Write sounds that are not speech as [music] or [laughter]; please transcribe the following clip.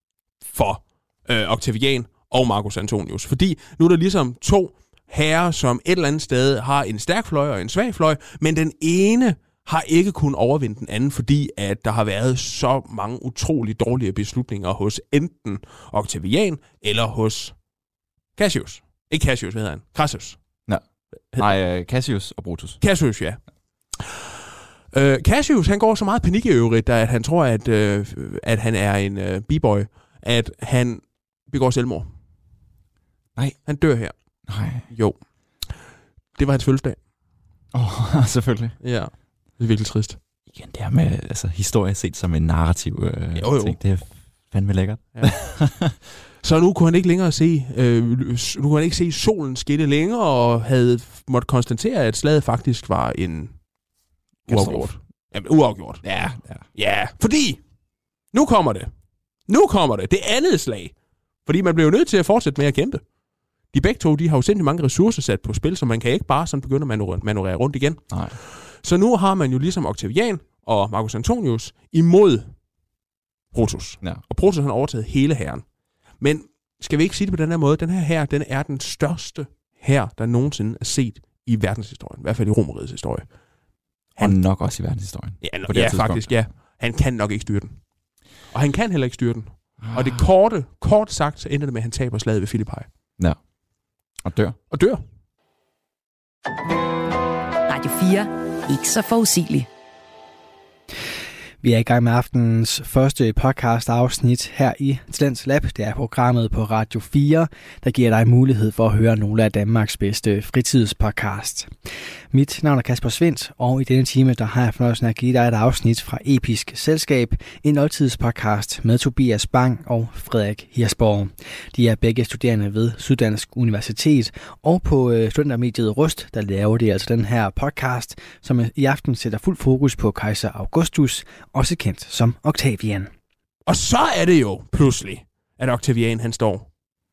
for øh, Octavian og Marcus Antonius. Fordi nu er der ligesom to herrer, som et eller andet sted har en stærk fløj og en svag fløj, men den ene har ikke kunnet overvinde den anden, fordi at der har været så mange utrolig dårlige beslutninger hos enten Octavian eller hos Cassius. Ikke Cassius, hvad hedder han? Crassus. Nej, øh, Cassius og Brutus. Cassius, ja. Øh, Cassius, han går så meget i panik i øvrigt, da at han tror, at, øh, at han er en øh, b-boy, at han begår selvmord. Nej. Han dør her. Nej. Jo. Det var hans fødselsdag. Åh, [laughs] oh, selvfølgelig. Ja. Det er virkelig trist. Igen, det her med altså, historie set som en narrativ øh, Jo, jo. ting, det er fandme lækkert. Så nu kunne han ikke længere se, øh, nu kunne han ikke se solen skinne længere, og havde måtte konstatere, at slaget faktisk var en uafgjort. Jamen, uafgjort. Ja, ja. Ja, fordi nu kommer det. Nu kommer det. Det andet slag. Fordi man bliver jo nødt til at fortsætte med at kæmpe. De begge to, de har jo sindssygt mange ressourcer sat på spil, så man kan ikke bare sådan begynde at manøvrere, manøvrere rundt igen. Nej. Så nu har man jo ligesom Octavian og Marcus Antonius imod Brutus. Ja. Og Brutus han har overtaget hele herren. Men skal vi ikke sige det på den her måde? Den her her, den er den største her, der nogensinde er set i verdenshistorien. I hvert fald i Romerigets historie. Og Han- nok også i verdenshistorien. Ja, på på det det her ja tidspunkt. faktisk, ja. Han kan nok ikke styre den. Og han kan heller ikke styre den. Og det korte, kort sagt, så ender det med, at han taber slaget ved Philippi. Og dør. Og dør. Radio 4. Ikke så forudsigelig. Vi er i gang med aftenens første podcast afsnit her i Talents Lab. Det er programmet på Radio 4, der giver dig mulighed for at høre nogle af Danmarks bedste fritidspodcast. Mit navn er Kasper Svendt, og i denne time der har jeg fornøjelsen af at give dig et afsnit fra Episk Selskab, en oldtidspodcast med Tobias Bang og Frederik Hirsborg. De er begge studerende ved Syddansk Universitet, og på øh, studentermediet Rust, der laver de altså den her podcast, som i aften sætter fuld fokus på kejser Augustus, også kendt som Octavian. Og så er det jo pludselig, at Octavian han står